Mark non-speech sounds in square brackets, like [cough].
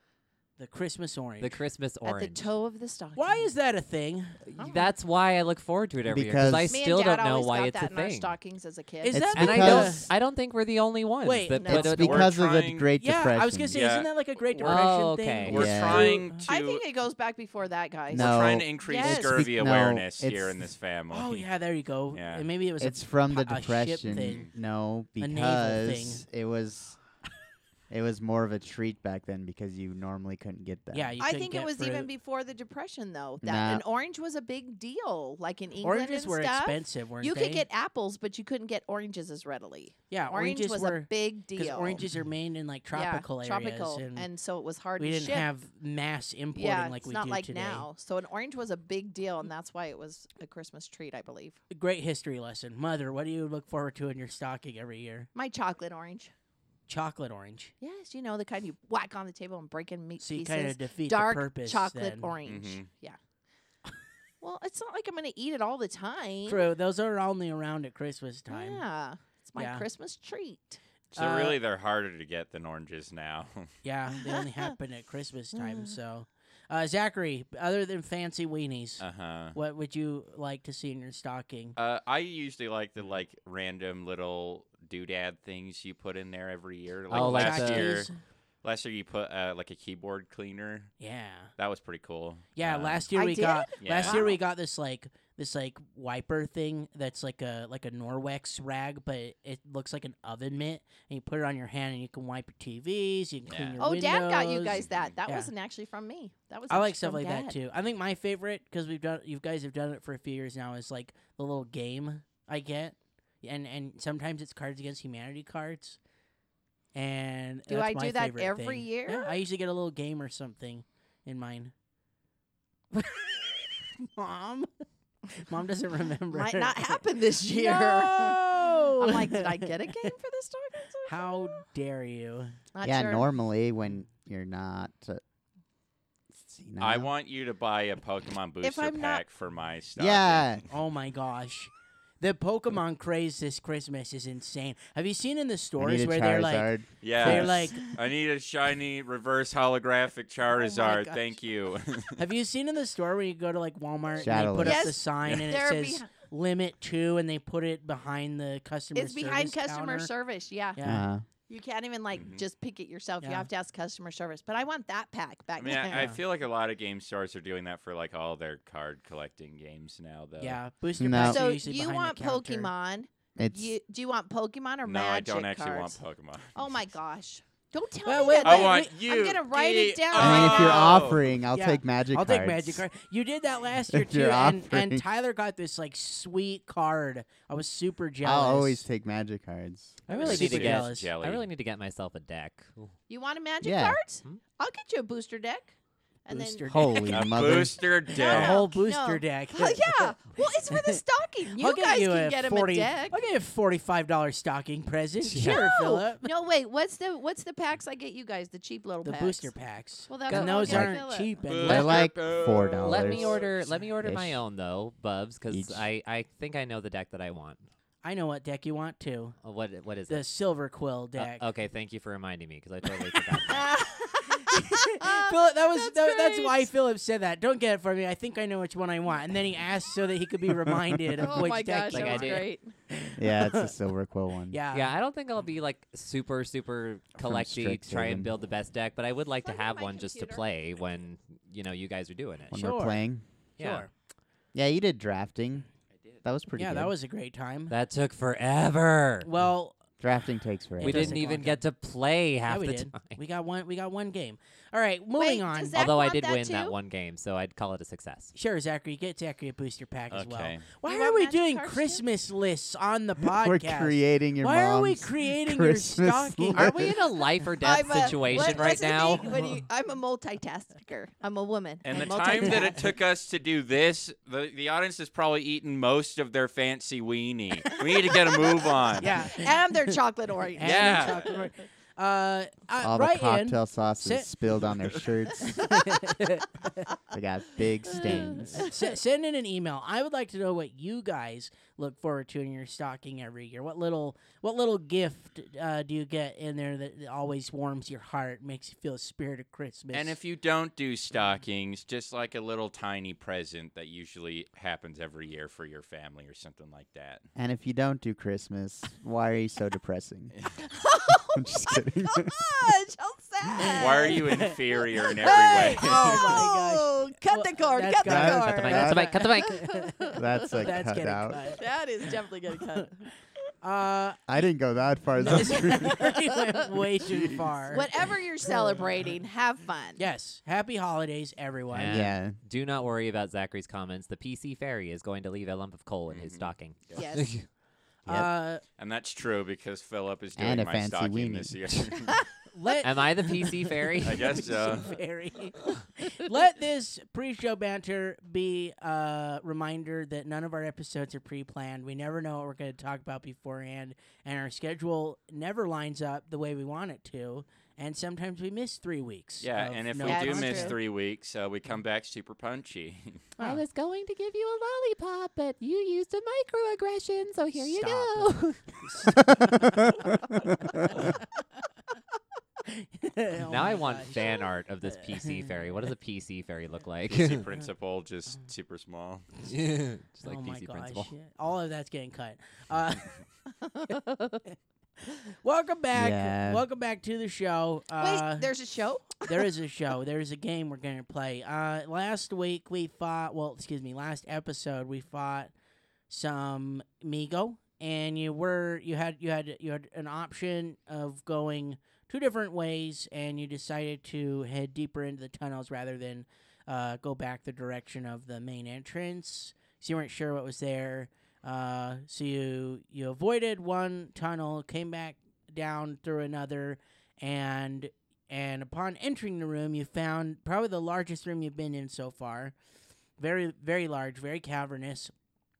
The Christmas orange. The Christmas orange. At the toe of the stocking. Why is that a thing? Oh. That's why I look forward to it every year Because- I Me still and Dad don't know always why got it's that a in our thing. stockings as a kid. Is It's that And I because- don't I don't think we're the only ones Wait, that no. put It's it- because of the trying- Great yeah, Depression. I was gonna say, Yeah. isn't that like a Great We're- Depression Oh, thing? okay. We're Yeah. trying to I think it goes back before that, guys. we're No. trying to increase Yes. scurvy It's bec- no, awareness here it's- in this family. Oh yeah, there you go. Yeah. And maybe it was It's from the pi- a ship depression. thing. No, A naval thing. because it was it was more of a treat back then because you normally couldn't get a, that. yeah. You I couldn't think it get was even fruit. before the depression, though. That Nah. an orange was a big deal, like in England oranges and were stuff. expensive, weren't You they? could get apples, but you couldn't get oranges as readily. yeah. Orange Oranges was were a big because deal. oranges are made in like Yeah, tropical areas, tropical, and, so it was hard we to didn't ship. have mass importing yeah, like it's we not do like today. now. So an orange was a big deal, and that's why it was a Christmas treat, I believe. Great history lesson, mother. What do you look forward to in your stocking every year? My chocolate orange. Chocolate orange. Yes, you know the kind you whack on the table and break in meat So you kind pieces. of defeat Dark the purpose. chocolate then. orange. Mhm. Yeah. [laughs] well, it's not like I'm going to eat it all the time. True. Those are only around at Christmas time. Yeah. It's my Yeah. Christmas treat. So Uh, really, they're harder to get than oranges now. [laughs] Yeah, they [laughs] only happen at Christmas time. Mm. So, uh, Zachary, other than fancy weenies, uh huh. what would you like to see in your stocking? Uh, I usually like the like random little doodad things you put in there every year. Like Oh, like last the- year, Keys? last year you put uh, like a keyboard cleaner. Yeah, That was pretty cool. yeah. Uh, last year I we did? got yeah. last year we got this like this like wiper thing that's like a like a Norwex rag, but it looks like an oven mitt, and you put it on your hand, and you can wipe your TVs, you can clean Yeah. your Oh, Dad got you windows. guys that. That Yeah. wasn't actually from me. That was I actually like stuff from like Dad. that too. I think my favorite because we've done you guys have done it for a few years now is like the little game I get, and and sometimes it's Cards Against Humanity cards. And Do that's I my do that favorite every thing. year? Yeah, I usually get a little game or something in [laughs] mine. Mom, [laughs] mom doesn't remember. [laughs] [laughs] Might not happen this year. No! [laughs] I'm like, did I get a game for this dog? How dare you? Not yeah, sure. normally when you're not. Uh, senile. I want you to buy a Pokemon booster I'm not- pack for my stuff. Yeah, Oh my gosh. The Pokemon craze this Christmas is insane. Have you seen in the I need stores a where they're like Charizard. [laughs] yeah. they're like I need a shiny reverse holographic Charizard. gosh. Thank you. [laughs] have you seen in the store when you go to like Walmart and Shadow they put Yes, up the sign and they're it says behi- limit 2 and they put it behind the customer it's behind service customer counter? service. Yeah. Yeah. Uh, You can't even like Mhm. just pick it yourself. You Yeah. have to ask customer service. But I want that pack I back mean, there. I, I Yeah. feel like a lot of game stores are doing that for like all their card collecting games now, though. Yeah, booster No. packs are so usually you behind the want counter. Pokemon? it's You do you want Pokemon or no, I Magic don't actually cards? want Pokemon. Oh [laughs] my gosh! Don't tell Well, me wait, that. I wait, want I'm you. gonna write it down. I mean, if you're Oh. offering, I'll Yeah, take magic. I'll take cards. magic card. You did [laughs] that last year If too, you're and, and offering- Tyler got this like sweet card. I was super jealous. I'll always take magic cards. I really Super need to get jealous. I really need to get myself a deck. Oh, You want a Magic Yeah. card? Hmm? I'll get you a booster deck. And Booster then Holy a mother! [laughs] booster a No, deck. whole no. booster deck. [laughs] Oh, [laughs] yeah. [laughs] Well, it's for the stocking. You I'll guys get you can a get 40, him a deck. I'll get you a forty-five dollar stocking present. Yeah. Sure, no. Philip. No, wait. What's the what's the packs I get you guys? The cheap little The packs. booster packs. Well, that's and what I'll those get aren't Philip. [laughs] cheap. Boo. And They're Booster like boost. four dollars. Let me Dollars. order. Let me order my Ish. own though, Bubs, Each. because I, I think I know the deck that I want. I know what deck you want too. Uh, What what is The it? silver quill Uh, deck. okay, thank you for reminding me because I totally [laughs] forgot. Oh [laughs] Philip, that was Ah, That's that, that's great. why Philip said that. Don't get it for me. I think I know which one I want. And then he asked so that he could be reminded of Oh which my deck. gosh, he Like that I was wanted. did. great. Yeah, it's a silver quill one. Yeah. yeah, I don't think I'll be like super super From collecty, try Strixhaven. and build the best deck, but I would like to Plug in have my one just to computer. play when you know you guys are doing it. when Sure. we're playing. Yeah, Sure. Yeah, you did drafting. I did. That was pretty. Yeah, good. that was a great time. that took forever. Well, Drafting takes forever. we does didn't take a long even get to play half yeah, we the did. time. We got one. We got one game. All right, moving Wait, on. does that- Zach Although I want did that win that too? one game, so I'd call it a success. Sure, Zachary, get Zachary a booster pack as well. Okay. Why You are want we magic doing cards too? Christmas lists on the [laughs] We're podcast? creating your Why are we mom's [laughs] creating your Christmas stocking? list. Are we in a life or death I'm a- situation what- right what's the now? [laughs] thing when you- I'm a multitasker. I'm a woman. And I the time that [laughs] it multitask. took us to do this, the, the audience has probably eaten most of their fancy weenie. we need to get a move [laughs] on. Yeah. and [laughs] I'm their chocolate orange. [laughs] And Yeah. [laughs] chocolate orange. Uh, uh All the right in. cocktail sauces Sit- spilled on [laughs] their shirts. they got big stains. S- send in an email. I would like to know what you guys look forward to in your stocking every year. What little what little gift uh, do you get in there that that always warms your heart, makes you feel the spirit of Christmas? [laughs] And if you don't do stockings, just like a little tiny present that usually happens every year for your family or something like that. And if you don't do Christmas, why are you so [laughs] depressing? I'm just kidding. [laughs] Gosh, how sad. Why are [laughs] you inferior in Hey, every way? Oh oh [laughs] my gosh. Cut the cord. Cut the gone. cord. Cut the mic, cut the mic, cut the mic, That's like That's cut getting out. cut. That is definitely going [laughs] to cut. Uh, I didn't go that [laughs] far. though. this [laughs] already went way too far. Whatever you're celebrating, uh, have fun. Yes. Happy holidays, everyone. Yeah. yeah. Do not worry about Zachary's comments. The PC fairy is going to leave a lump of coal in his Mhm. stocking. [laughs] Yes. Yep. Uh, And that's true because Philip is doing And a my fancy stocking weenie. [laughs] this year. [laughs] let Am I [laughs] the PC fairy? I guess so. Very. Let this pre-show banter be a reminder that none of our episodes are pre-planned. We never know what we're going to talk about beforehand, and our schedule never lines up the way we want it to. And sometimes we miss three weeks. yeah, of and if no we do That's content. miss true. three weeks, uh, we come back super punchy. [laughs] [laughs] I was going to give you a lollipop, but you used a microaggression, so here you Stop. go. [laughs] Oh [laughs] now I my want gosh. fan art of this PC fairy. What does a PC fairy look like? [laughs] PC principal, just Uh-huh. super small. Just like oh my PC gosh, principal. yeah. all of that's getting cut. [laughs] Uh, [laughs] welcome back, Yeah. welcome back to the show. Uh, Wait, there's a show? there is a show. There is a game we're gonna play. Uh, last week we fought. Well, excuse me. Last episode we fought some Migo, and you were you had you had you had an option of going two different ways, and you decided to head deeper into the tunnels rather than uh, go back the direction of the main entrance. So you weren't sure what was there. Uh, so you you avoided one tunnel, came back down through another, and and upon entering the room, you found probably the largest room you've been in so far. Very, very large, very cavernous,